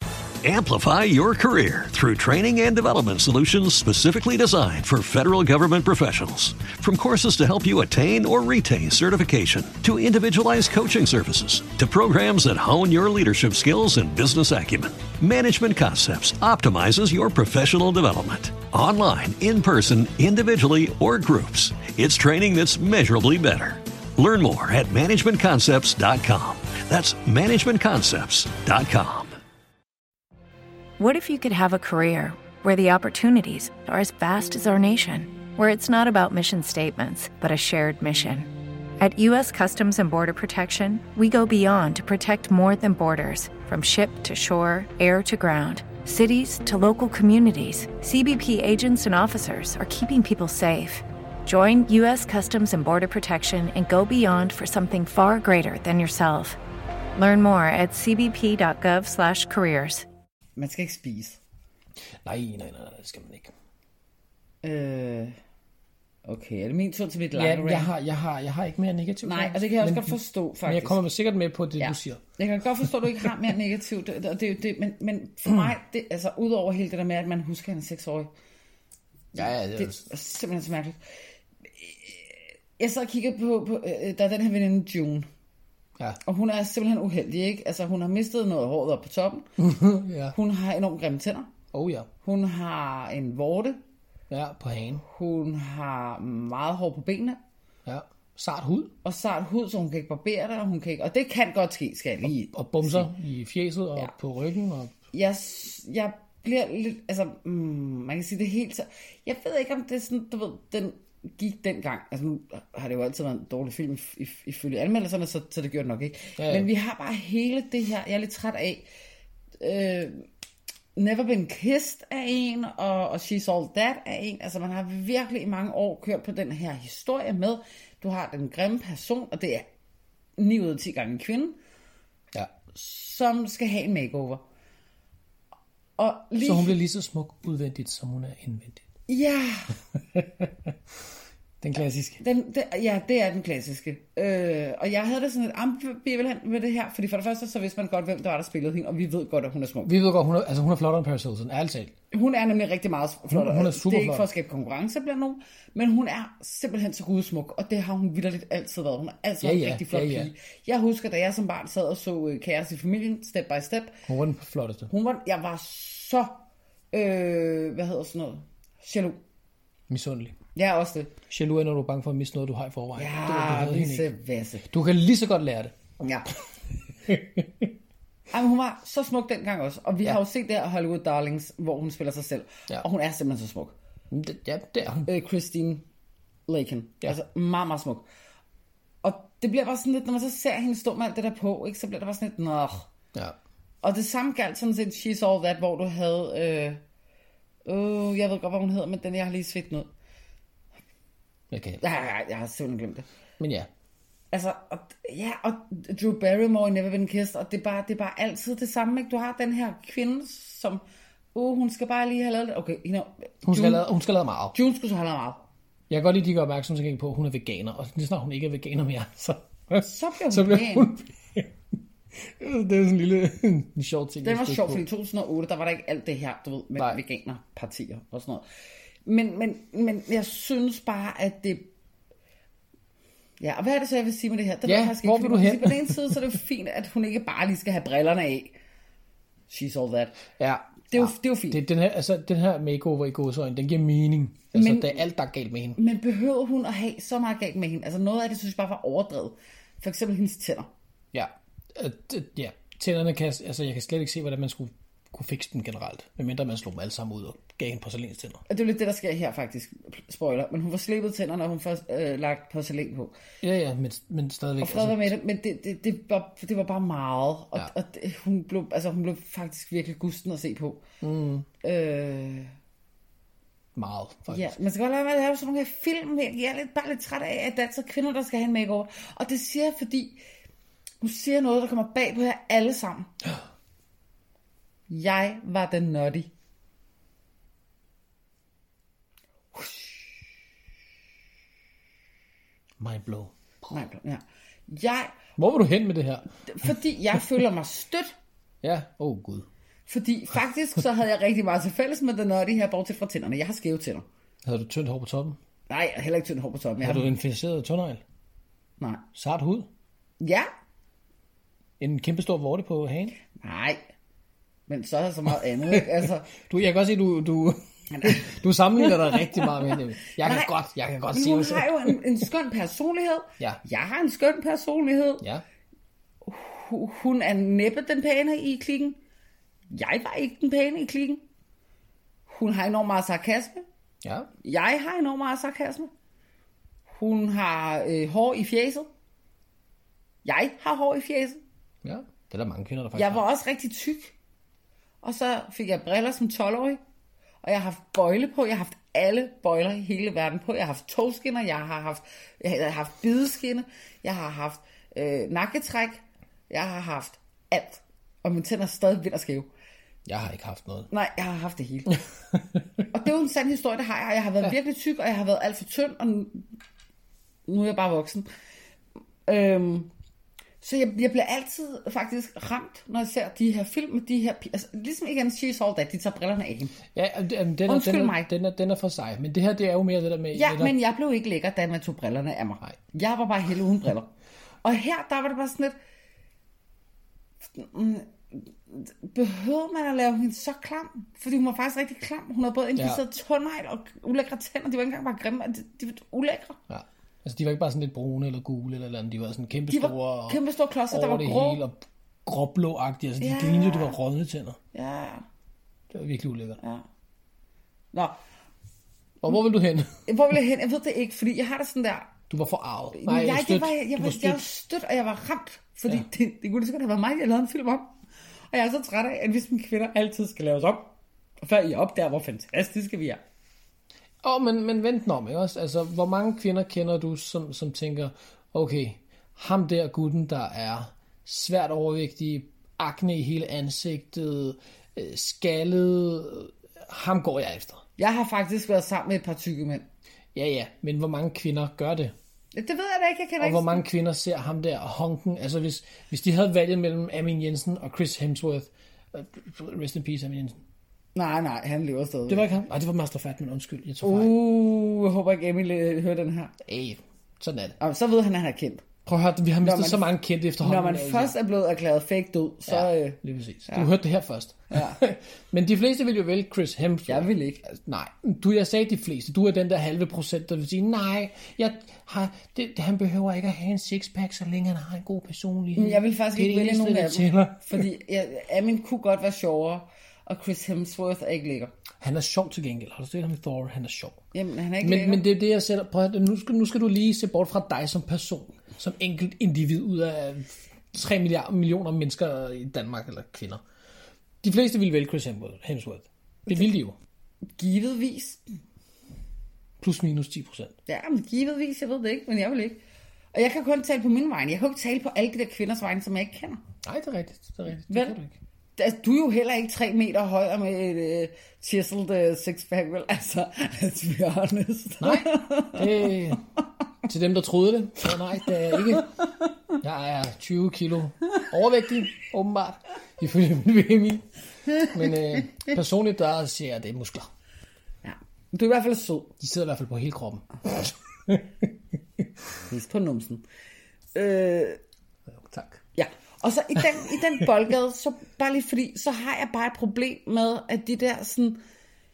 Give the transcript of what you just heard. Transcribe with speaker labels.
Speaker 1: Amplify your career through training and development solutions specifically designed for federal government professionals. From courses to help you attain or retain certification, to individualized coaching services, to programs that hone your leadership skills and business acumen, Management Concepts optimizes your professional development. Online, in person, individually, or groups, it's training that's measurably better. Learn more at managementconcepts.com. That's managementconcepts.com.
Speaker 2: What if you could have a career where the opportunities are as vast as our nation, where it's not about mission statements, but a shared mission? At U.S. Customs and Border Protection, we go beyond to protect more than borders from ship to shore, air to ground. Cities to local communities, CBP agents and officers are keeping people safe. Join U.S. Customs and Border Protection and go beyond for something far greater than yourself. Learn more at cbp.gov/careers.
Speaker 3: Man skal ikke spise.
Speaker 4: Nej, nej, nej, nej, det skal man ikke.
Speaker 3: Øh, okay, er det min tur til mit lange
Speaker 4: Ja,
Speaker 3: rant?
Speaker 4: jeg har, jeg, har, jeg har ikke mere negativt.
Speaker 3: Nej, og det kan jeg også godt forstå, faktisk.
Speaker 4: Men jeg kommer sikkert med på det, ja. du siger.
Speaker 3: Jeg kan godt forstå, at du ikke har mere negativt, og det, er jo det, men, men for mig, det, altså udover hele det der med, at man husker en seksårig,
Speaker 4: Ja, ja, det,
Speaker 3: det er simpelthen så mærkeligt. Øh, Jeg sad og kiggede på, på øh, der er den her veninde June,
Speaker 4: ja.
Speaker 3: og hun er simpelthen uheldig, ikke? Altså hun har mistet noget af håret op på toppen,
Speaker 4: ja.
Speaker 3: hun har enormt grimme tænder,
Speaker 4: Oh ja.
Speaker 3: hun har en vorte,
Speaker 4: Ja, på hagen.
Speaker 3: hun har meget hår på benene,
Speaker 4: Ja. Sart hud
Speaker 3: og sart hud, så hun kan ikke barbere det, og, hun kan ikke, og det kan godt ske, skal jeg lige
Speaker 4: og bumser i fjeset og ja. på ryggen. Og...
Speaker 3: jeg, jeg bliver lidt, altså, mm, man kan sige det helt så, jeg ved ikke, om det er sådan, du ved, den gik dengang, altså nu har det jo altid været en dårlig film if- if- ifølge anmeldelserne, så, så det gjorde det nok ikke,
Speaker 4: Ja, ja.
Speaker 3: men vi har bare hele det her, jeg er lidt træt af, øh, Never Been Kissed af en, og, og She's All That af en, altså man har virkelig i mange år kørt på den her historie med, du har den grimme person, og det er 9 ud af 10 gange en kvinde,
Speaker 4: Ja.
Speaker 3: som skal have en makeover. Og lige...
Speaker 4: Så hun bliver lige så smuk udvendigt, som hun er indvendigt.
Speaker 3: Ja,
Speaker 4: Den klassiske.
Speaker 3: den, det, ja, det er den klassiske. Øh, og jeg havde det sådan lidt ambivalent med det her, fordi for det første, så vidste man godt, hvem der var, der spillede hende, og vi ved godt, at hun er smuk.
Speaker 4: Vi ved godt, hun er, altså hun er flottere end Paris Hilton, ærligt talt.
Speaker 3: Hun er nemlig rigtig meget flot.
Speaker 4: Hun-
Speaker 3: og
Speaker 4: hun er
Speaker 3: Det er
Speaker 4: superflot.
Speaker 3: ikke for at skabe konkurrence blandt nogen, men hun er simpelthen så gudsmuk, og det har hun vildt altid været. Hun har altid
Speaker 4: Ja,
Speaker 3: været en
Speaker 4: ja,
Speaker 3: rigtig flot
Speaker 4: ja, ja.
Speaker 3: pige. Jeg husker, da jeg som barn sad og så øh, Kæreste i familien, step by step,
Speaker 4: Hun var den flotteste.
Speaker 3: hun var, jeg var så, øh, hvad hedder sådan noget, jaloux.
Speaker 4: Misundelig.
Speaker 3: Ja, også det.
Speaker 4: Jaloux er, når du er bange for at miste noget, du har i forvejen.
Speaker 3: Ja,
Speaker 4: det, var- du, havde hende
Speaker 3: Lise
Speaker 4: ikke.
Speaker 3: Vasse.
Speaker 4: du kan lige så godt lære det.
Speaker 3: Ja. Ej, men hun var så smuk dengang også. Og vi ja. har jo set der Hollywood Darlings, hvor hun spiller sig selv.
Speaker 4: Ja.
Speaker 3: Ja. Og hun er simpelthen så smuk.
Speaker 4: Men det- Ja, det er hun.
Speaker 3: øh, Christine Laken.
Speaker 4: Ja.
Speaker 3: Ja. Altså meget, meget smuk. Og det bliver bare sådan lidt, når man så ser hende stå med alt det der på, ikke, så bliver det bare sådan lidt, nå.
Speaker 4: Ja.
Speaker 3: Og det samme galt sådan set She's All That, hvor du havde, øh, øh, jeg ved godt, hvad hun hedder, men den jeg har lige svedt ned.
Speaker 4: Okay.
Speaker 3: Jeg, jeg, jeg har simpelthen glemt det.
Speaker 4: Men ja.
Speaker 3: Altså, og, ja, og Drew Barrymore i Never Been Kissed, og det er, bare, det er bare altid det samme, ikke? Du har den her kvinde, som, uh, hun skal bare lige have lavet det. Okay, you know,
Speaker 4: Hun skal,
Speaker 3: June,
Speaker 4: lave, hun skal lave meget.
Speaker 3: June skulle så have lavet meget.
Speaker 4: Jeg kan godt lide, at de gør opmærksom til gengæld på, at hun er veganer, og lige snart hun ikke er veganer mere, så,
Speaker 3: Så bliver hun
Speaker 4: så bliver
Speaker 3: vegan.
Speaker 4: hun vegan. det er sådan en lille en sjov ting.
Speaker 3: Den
Speaker 4: jeg
Speaker 3: var
Speaker 4: stødte
Speaker 3: sjov,
Speaker 4: på.
Speaker 3: fordi i 2008, der var der ikke alt det her, du ved, med
Speaker 4: Nej.
Speaker 3: veganerpartier og sådan noget. Men, men, men jeg synes bare, at det... Ja, og hvad er det så, jeg vil sige med det her? Det ved
Speaker 4: Ja,
Speaker 3: jeg faktisk
Speaker 4: hvor
Speaker 3: ikke,
Speaker 4: vil
Speaker 3: fordi
Speaker 4: du
Speaker 3: man kan sige,
Speaker 4: hen?
Speaker 3: På den ene side, så er det jo fint, at hun ikke bare lige skal have brillerne af. She's all that.
Speaker 4: Ja.
Speaker 3: Det er jo,
Speaker 4: ja.
Speaker 3: det er jo fint.
Speaker 4: Det, den, her, altså, den her makeover i gåsøjne, den giver mening. Altså, Men,
Speaker 3: Men-
Speaker 4: det er alt, der er galt med hende.
Speaker 3: Men behøver hun at have så meget galt med hende? Altså noget af det, synes jeg bare var overdrevet. For eksempel hendes tænder.
Speaker 4: Ja. Øh, det- ja. Tænderne kan, altså, jeg kan slet ikke se, hvordan man skulle kunne fikse dem generelt, medmindre man slog dem alle sammen ud og gav hende porcelænstænder.
Speaker 3: Og det er jo lidt det, der sker her faktisk. Spoiler. Men hun var slebet tænderne, og hun først øh, lagt porcelæn på.
Speaker 4: Ja, ja, men, men stadigvæk. altså,
Speaker 3: Og fred være med det, men det, det, det, var, det var bare meget. Og,
Speaker 4: Ja.
Speaker 3: ja. og det, hun, blev, altså, hun blev faktisk virkelig gusten at se på. Mm. Øh,
Speaker 4: meget, faktisk.
Speaker 3: ja, man skal godt lade være med at lave sådan nogle her film. her. Jeg er lidt, bare lidt træt af, at der er altid kvinder, der skal have en makeover. Og det siger jeg, fordi hun siger noget, der kommer bag på jer alle sammen. Jeg var den nutty.
Speaker 4: Mind blow.
Speaker 3: Nej, ja. Jeg,
Speaker 4: Hvor var du hen med det her?
Speaker 3: fordi jeg føler mig stødt
Speaker 4: Ja, åh oh, gud.
Speaker 3: Fordi faktisk så havde jeg rigtig meget til fælles med den nutty her, bortset fra tænderne. Jeg har skæve tænder.
Speaker 4: Havde du tyndt hår på toppen?
Speaker 3: Nej, jeg har heller ikke tyndt hår på toppen. Jeg
Speaker 4: Har
Speaker 3: har,
Speaker 4: du inficeret tånegl?
Speaker 3: Nej.
Speaker 4: Sart hud?
Speaker 3: Ja?
Speaker 4: En kæmpe stor vorte på hagen?
Speaker 3: Nej. Men så er der så meget andet, ikke? Altså,
Speaker 4: Du, jeg kan godt se, du, du, du sammenligner dig rigtig meget med hende. Jeg kan
Speaker 3: Nej.
Speaker 4: godt, jeg kan godt
Speaker 3: men
Speaker 4: se
Speaker 3: hun
Speaker 4: det.
Speaker 3: har jo en, en skøn personlighed.
Speaker 4: Ja.
Speaker 3: Jeg har en skøn personlighed.
Speaker 4: Ja,
Speaker 3: Hu- Hun er næppe den pæne i klikken. Jeg var ikke den pæne i klikken. Hun har enormt meget sarkasme.
Speaker 4: ja,
Speaker 3: Jeg har enormt meget sarkasme. Hun har øh, hår i fjeset. Jeg har hår i fjeset.
Speaker 4: ja. Det er der mange kvinder, der faktisk
Speaker 3: Jeg var
Speaker 4: har.
Speaker 3: også rigtig tyk. Og så fik jeg briller som 12-årig. Og jeg har haft bøjle på. Jeg har haft alle bøjler i hele verden på. Jeg har haft togskinner. Jeg har haft, jeg har haft bideskinne. Jeg har haft øh, nakketræk. Jeg har haft alt. Og mine tænder er stadig vildt og skæve.
Speaker 4: Jeg har ikke haft noget.
Speaker 3: Nej, jeg har haft det hele. og det er jo en sand historie, det har jeg. Jeg har været ja. virkelig tyk, og jeg har været alt for tynd, og nu- nu er jeg bare voksen. Øhm, så jeg, jeg bliver altid faktisk ramt, når jeg ser de her film med de her... pi- Altså, ligesom igen, She's All That, de tager brillerne af hende.
Speaker 4: Ja, jamen, det- jamen, den, er,
Speaker 3: Undskyld
Speaker 4: den, er,
Speaker 3: mig.
Speaker 4: Den, er, den er for sig. Men det her, det er jo mere det der med...
Speaker 3: Ja,
Speaker 4: det der,
Speaker 3: men jeg blev ikke lækker, da man tog brillerne af mig.
Speaker 4: Nej.
Speaker 3: Jeg var bare helt uden briller. Og her, der var det bare sådan lidt... Mm, Behøvede man at lave hende så klam? Fordi hun var faktisk rigtig klam. Hun havde både inficeret ja. tundnegl og ulækre tænder. De var ikke engang bare grimme. De, de var ulækre.
Speaker 4: Ja. Altså, de var ikke bare sådan lidt brune eller gule eller et eller andet. De var sådan kæmpe
Speaker 3: De var
Speaker 4: store.
Speaker 3: kæmpe store klodser, der
Speaker 4: over
Speaker 3: var
Speaker 4: det
Speaker 3: grå.
Speaker 4: hele og gråblå-agtige. Altså, de
Speaker 3: Ja.
Speaker 4: lignede jo, det var rådne tænder.
Speaker 3: Ja,
Speaker 4: Det var virkelig ulækkert.
Speaker 3: ja. Nå,
Speaker 4: Og hvor vil du hen?
Speaker 3: hvor vil jeg hen? Jeg ved det ikke, fordi jeg har det sådan der...
Speaker 4: Du var forarvet.
Speaker 3: Nej, jeg,
Speaker 4: stødt.
Speaker 3: det var, jeg, jeg,
Speaker 4: du
Speaker 3: var,
Speaker 4: var
Speaker 3: jeg, var
Speaker 4: stødt.
Speaker 3: stødt, og jeg var ramt, fordi
Speaker 4: Ja.
Speaker 3: ja. det, det kunne lige så godt have været mig, jeg lavede en film om. Og jeg er så træt af, at hvis mine kvinder altid skal laves om, før I opdager, hvor fantastiske vi er.
Speaker 4: Åh, oh, men, men vent nu om, ikke også? Altså, hvor mange kvinder kender du, som, som tænker, okay, ham der gutten, der er svært overvægtig, akne i hele ansigtet, øh, skaldet, øh, ham går jeg efter.
Speaker 3: Jeg har faktisk været sammen med et par tykke mænd.
Speaker 4: Ja, ja, men hvor mange kvinder gør det?
Speaker 3: Ja, Det ved jeg da ikke, jeg kender
Speaker 4: Og
Speaker 3: ikke.
Speaker 4: hvor mange kvinder ser ham der og honken? Altså, hvis, hvis de havde valget mellem Amin Jensen og Chris Hemsworth, øh, rest in peace, Amin Jensen.
Speaker 3: Nej, nej, han lever stadig.
Speaker 4: Det var ikke ham? Nej, det var Master Fatman, undskyld, jeg tror fejl.
Speaker 3: Uh, jeg håber ikke, Emil øh, hører den her.
Speaker 4: Ej, sådan er det.
Speaker 3: Og så ved han, at han er kendt.
Speaker 4: Prøv at høre, vi har mistet
Speaker 3: man-
Speaker 4: så mange kendte efterhånden.
Speaker 3: Når man
Speaker 4: altså.
Speaker 3: først er blevet erklæret fake død, så...
Speaker 4: Ja,
Speaker 3: Ja. Øh,
Speaker 4: lige præcis. Du hørte det her først. Ja. Men de fleste vil jo vælge Chris Hemsworth. Altså,
Speaker 3: jeg vil ikke.
Speaker 4: Nej, du, jeg sagde de fleste. Du er den der halve procent, der vil sige, nej, jeg har, det, han behøver ikke at have en sixpack, så længe han har en god personlighed.
Speaker 3: Jeg vil faktisk
Speaker 4: Det er
Speaker 3: ikke
Speaker 4: det
Speaker 3: vælge
Speaker 4: eneste,
Speaker 3: nogen
Speaker 4: der
Speaker 3: af dem,
Speaker 4: tæller.
Speaker 3: fordi jeg, Amin kunne godt være sjovere, og Chris Hemsworth er ikke lækker.
Speaker 4: Han er sjov til gengæld. Har du set ham i Thor? Han er sjov.
Speaker 3: Jamen, han er ikke
Speaker 4: Men,
Speaker 3: lækker.
Speaker 4: men det er det, jeg sætter... Prøv at, høre, nu, skal, nu skal du lige se bort fra dig som person. Som enkelt individ ud af 3 milliarder, millioner mennesker i Danmark eller kvinder. De fleste ville vælge Chris Hemsworth- Hemsworth. Det ville de jo.
Speaker 3: Givetvis.
Speaker 4: Plus minus 10 procent.
Speaker 3: Ja, men givetvis, jeg ved det ikke, men jeg vil ikke. Og jeg kan kun tale på min vegne. Jeg kan jo ikke tale på alle de der kvinders vegne, som jeg ikke kender.
Speaker 4: Nej, det er rigtigt. Det er rigtigt. Det
Speaker 3: Vel?
Speaker 4: kan du ikke.
Speaker 3: Altså, du er jo heller ikke tre meter højere med et uh, chiseled uh, six-pack, vel? Altså, let's be honest.
Speaker 4: Nej. Det, til dem, der troede det. Så nej, det er jeg ikke. Jeg er 20 kilo overvægtig, åbenbart. Ifølge min VMI. Men øh, personligt, der ser jeg, det er muskler.
Speaker 3: Ja. Du er i hvert fald sød.
Speaker 4: De sidder i hvert fald på hele kroppen.
Speaker 3: Vis på numsen. Øh,
Speaker 4: Tak.
Speaker 3: Ja, og så i den, i den boldgade, så bare lige fordi, så har jeg bare et problem med, at de der sådan